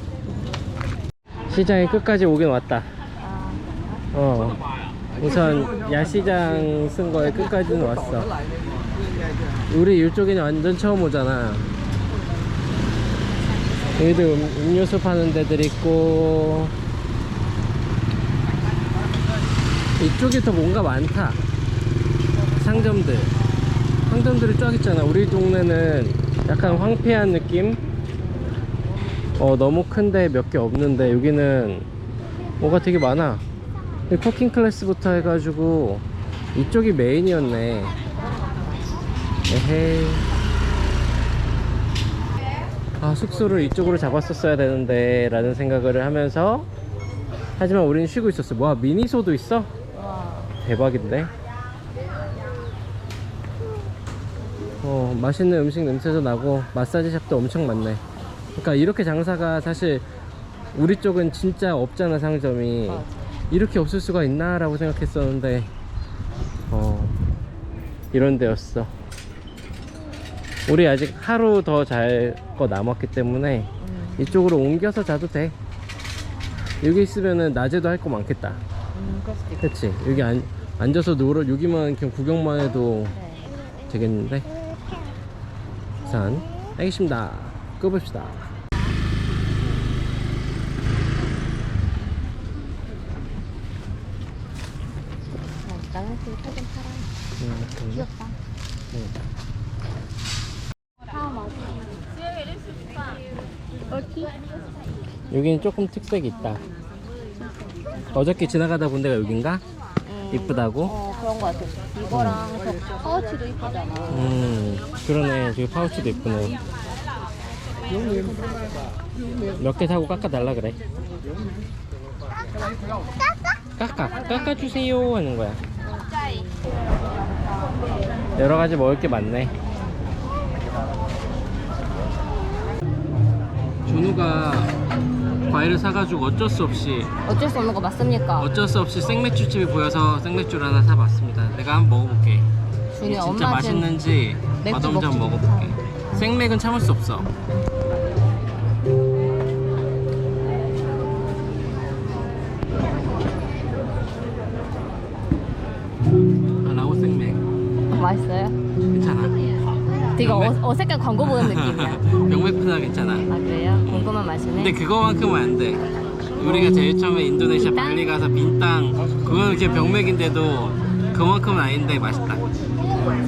시장에 끝까지 오긴 왔다. 어 우선 야시장 쓴 거에 끝까지는 왔어. 우리 이쪽에는 완전 처음 오잖아. 여기도 음, 음료수 파는 데들 있고 이쪽이 더 뭔가 많다. 상점들. 상점들이 쫙 있잖아. 우리 동네는 약간 황폐한 느낌? 어, 너무 큰데 몇 개 없는데 여기는 뭐가 되게 많아. 이 쿠킹 클래스부터 해가지고 이쪽이 메인이었네. 에헤이. 아, 숙소를 이쪽으로 잡았었어야 되는데 라는 생각을 하면서 하지만 우리는 쉬고 있었어. 와, 미니소도 있어? 와. 대박인데? 어, 맛있는 음식 냄새도 나고 마사지 샵도 엄청 많네. 그러니까 이렇게 장사가 사실 우리 쪽은 진짜 없잖아 상점이. 맞아. 이렇게 없을 수가 있나 라고 생각했었는데 어 이런 데였어. 우리 아직 하루 더 잘 거 남았기 때문에 음, 이쪽으로 옮겨서 자도 돼. 여기 있으면은 낮에도 할 거 많겠다. 음, 그럴 수도 있고. 그치 여기 안, 앉아서 놀아 여기만 그냥 구경만 해도 네. 되겠는데 우선 알겠습니다 꺼봅시다 어, 나는 그 사진 팔아. 음, 귀엽다. 음. 여기는 조금 특색이 있다 어저께 지나가다 본 데가 여긴가? 음, 이쁘다고? 어, 그런 거 같아. 이거랑 저 파우치도 이쁘잖아. 음 그러네 저기 파우치도 이쁘네 몇 개 사고 깎아달라 그래 깎아 깎아주세요 하는 거야. 여러 가지 먹을 게 많네. 준우가 과일을 사가지고 어쩔 수 없이 어쩔 수 없는 거 맞습니까? 어쩔 수 없이 생맥주집이 보여서 생맥주를 하나 사봤습니다. 내가 한번 먹어볼게. 준이 이게 진짜 엄마 맛있는지 맥주 맛없는지 한번 먹지. 먹어볼게. 생맥은 참을 수 없어. 아, 라오 생맥 맛있어요? 괜찮아. 되게 병맥? 어, 어색한 광고 보는 느낌이야. 괜찮아. 아 그래요? 궁금한 맛이네. 근데 그거만큼은 안 돼. 우리가 제일 처음에 인도네시아 빈땅? 발리 가서 빈땅 그거는 그냥 병맥인데도 그만큼은 아닌데 맛있다.